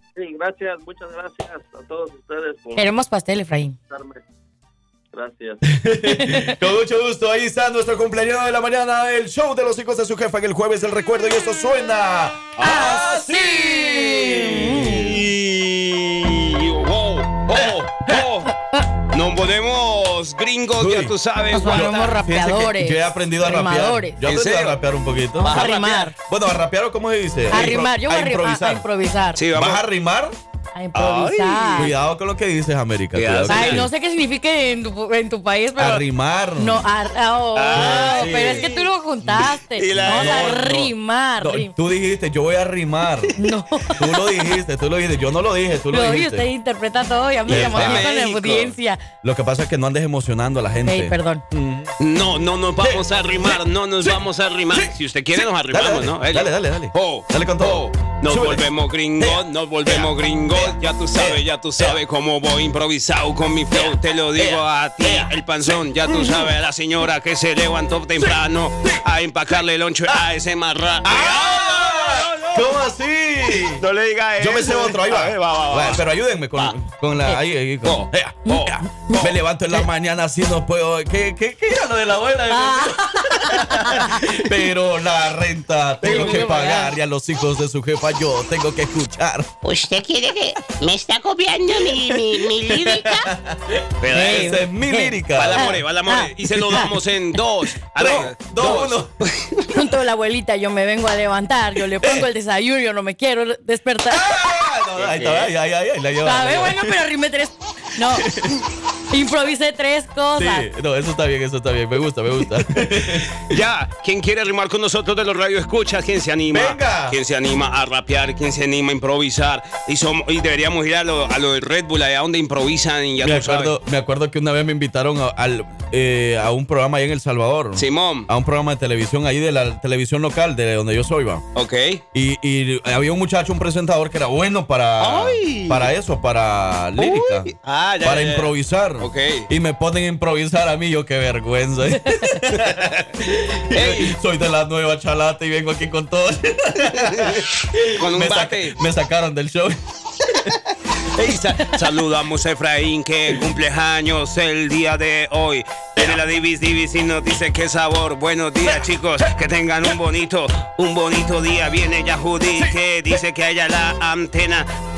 Sí, gracias, muchas gracias a todos ustedes por Queremos pastel, Efraín. estarme. Gracias. Con mucho gusto, ahí está nuestro cumpleaños de la mañana, el show de los hijos de su jefa, que el jueves el recuerdo y esto suena así. Y- wow, oh, oh. No ponemos gringos, ya tú sabes. Nos guarda. ponemos Fíjense que rapeadores. Yo he aprendido a rapear. rimadores. Yo he ¿En aprendido a serio? rapear un poquito. Vas a rapear. rimar. Bueno, a rapear, ¿o ¿cómo se dice? A Impro- rimar. Yo voy a rimar. A improvisar. Sí, vamos. ¿Vas a rimar? A improvisar. Cuidado con lo que dices, América. Cuidado. cuidado. Ay, no sé qué significa en tu, en tu país, pero. A rimar. No, a- oh, Ah, sí. pero es que tú lo juntaste. Y la- Vamos No, a no. rimar. No, rim- tú dijiste, yo voy a rimar. No. Tú lo dijiste, tú lo dijiste. Yo no lo dije, tú lo, Lo oí, dijiste. usted interpreta todo y a mí me Epa. llamó aquí con la México. audiencia. Lo que pasa es que no andes emocionando a la gente. Ey, perdón. Mm. No, no nos vamos a arrimar, no nos vamos a arrimar. Si usted quiere, nos Dale, arrimamos, dale, ¿no? dale, dale, dale. Oh, Dale con todo. oh, nos Súbele. volvemos gringos, nos volvemos gringos. Ya tú sabes, ya tú sabes cómo voy improvisado con mi flow. Te lo digo a ti, el panzón. Ya tú sabes, la señora que se levantó temprano a empacarle el loncho a ese marrano. ¿Cómo así? No le diga Yo me sé otro, ahí va. A ver, Eh, va, va, va. Va, Pero ayúdenme con, Va. con Eh, la. Ahí, ahí, con- Oh, Ea, Mm. oh, ea. Me levanto en la mañana así no puedo. ¿Qué, qué, qué era lo de la abuela? Ah. Pero la renta tengo que pagar y a los hijos de su jefa yo tengo que escuchar. ¿Usted quiere que me está copiando mi, mi, mi lírica? Pero es- Esa es mi Va la lírica. more, va la more. Y se lo damos en dos. A Tres, ver, Ah, dos, uno. Junto a la abuelita, yo me vengo a levantar, yo le pongo el desayuno, yo no me quiero despertar. Eh. Ah, no, ahí está, ahí, ahí, ahí, ahí la lleva. ¿Sabes? Bueno, pero rime tres. No. Improvisé tres cosas. Sí, no, eso está bien, eso está bien. Me gusta, me gusta. Ya, ¿quién quiere rimar con nosotros de los radio escuchas? ¿Quién se anima? Venga. ¿Quién se anima a rapear? ¿Quién se anima a improvisar? Y, somos, y deberíamos ir a lo, a lo del Red Bull, allá donde improvisan y ya me, tú sabes. acuerdo, me acuerdo que una vez me invitaron a, al, eh, a un programa ahí en El Salvador. Simón, A un programa de televisión ahí de la televisión local, de donde yo soy, va. ok. Y, y había un muchacho, un presentador que era bueno para, Ay. para eso, para lírica. Uy. Ah, ya, para ya, ya. improvisar. Ok. Y me ponen a improvisar a mí, yo qué vergüenza. Ey. Soy de la nueva chalata y vengo aquí con todo. Con un me, saca- bate. me sacaron del show. Ey, sa- saludamos a Efraín que cumple años el día de hoy. Tiene la divis divis y nos dice qué sabor. Buenos días chicos, que tengan un bonito, un bonito día. Viene ella Judy que dice que a ella la antena,